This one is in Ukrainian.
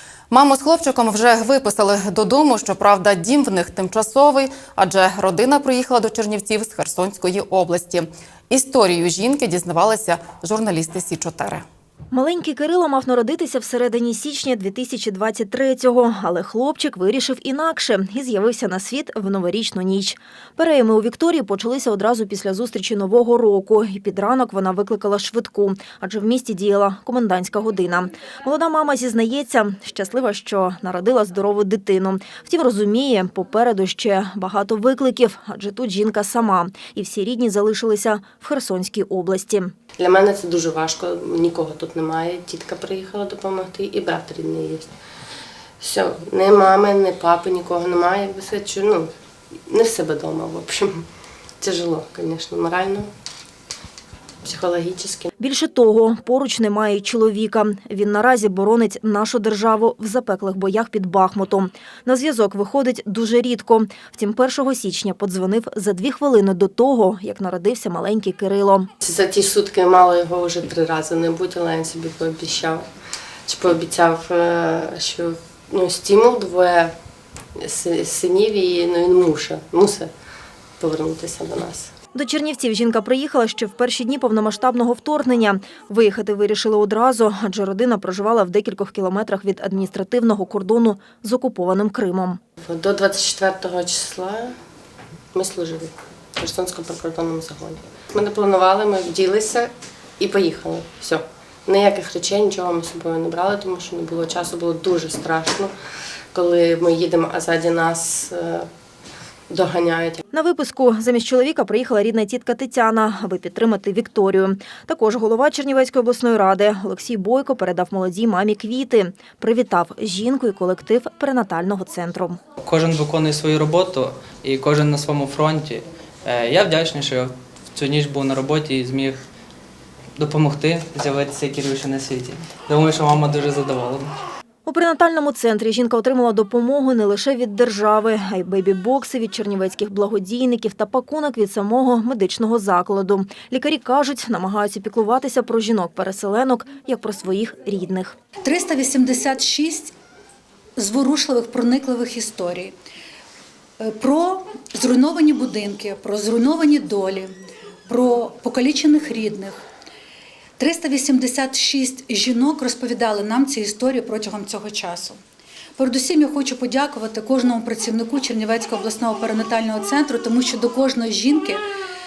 Маму з хлопчиком вже виписали додому. Щоправда, дім в них тимчасовий, адже родина приїхала до Чернівців з Херсонської області. Історію жінки дізнавалися журналісти Сі 4 Маленький Кирило мав народитися всередині січня 2023-го, але хлопчик вирішив інакше і з'явився на світ в новорічну ніч. Перейми у Вікторії почалися одразу після зустрічі нового року, і під ранок вона викликала швидку, адже в місті діяла комендантська година. Молода мама зізнається, щаслива, що народила здорову дитину. Втім, розуміє, попереду ще багато викликів, адже тут жінка сама, і всі рідні залишилися в Херсонській області. Для мене це дуже важко, нікого тут немає. Тітка приїхала допомогти, і брат рідний є. Все, ні мами, ні папи, нікого немає. Якби все, чу- ну, не в себе вдома, в общем. Тяжело, звісно, морально, психологічно. Більше того, поруч немає чоловіка. Він наразі боронить нашу державу в запеклих боях під Бахмутом. На зв'язок виходить дуже рідко. Втім, 1 січня подзвонив за дві хвилини до того, як народився маленький Кирило. За ті сутки мало його вже три рази не бути, але він собі пообіцяв. Чи пообіцяв, е, що ну, стимул двоє синів і ну, він муше, мусить повернутися до нас. До Чернівців жінка приїхала ще в перші дні повномасштабного вторгнення. Виїхати вирішили одразу, адже родина проживала в декількох кілометрах від адміністративного кордону з окупованим Кримом. До 24 числа ми служили в Херсонському прикордонному загоні. Ми не планували, ми вділися і поїхали. Все. Ніяких речей, нічого ми з собою не брали, тому що не було часу, було дуже страшно, коли ми їдемо, а ззаді нас е, доганяють. На виписку замість чоловіка приїхала рідна тітка Тетяна, аби підтримати Вікторію. Також голова Чернівецької обласної ради Олексій Бойко передав молодій мамі квіти. Привітав жінку і колектив перинатального центру. Кожен виконує свою роботу і кожен на своєму фронті. Е, Я вдячний, що я в цю ніч був на роботі і зміг допомогти з'явитися Кирюші на світі. Думаю, що мама дуже задоволена. У перинатальному центрі жінка отримала допомогу не лише від держави, а й бейбі-бокси від чернівецьких благодійників та пакунок від самого медичного закладу. Лікарі кажуть, намагаються піклуватися про жінок-переселенок як про своїх рідних. 386 зворушливих, проникливих історій Е, про зруйновані будинки, про зруйновані долі, про покалічених рідних. 386 жінок розповідали нам ці історії протягом цього часу. Передусім, я хочу подякувати кожному працівнику Чернівецького обласного перинатального центру, тому що до кожної жінки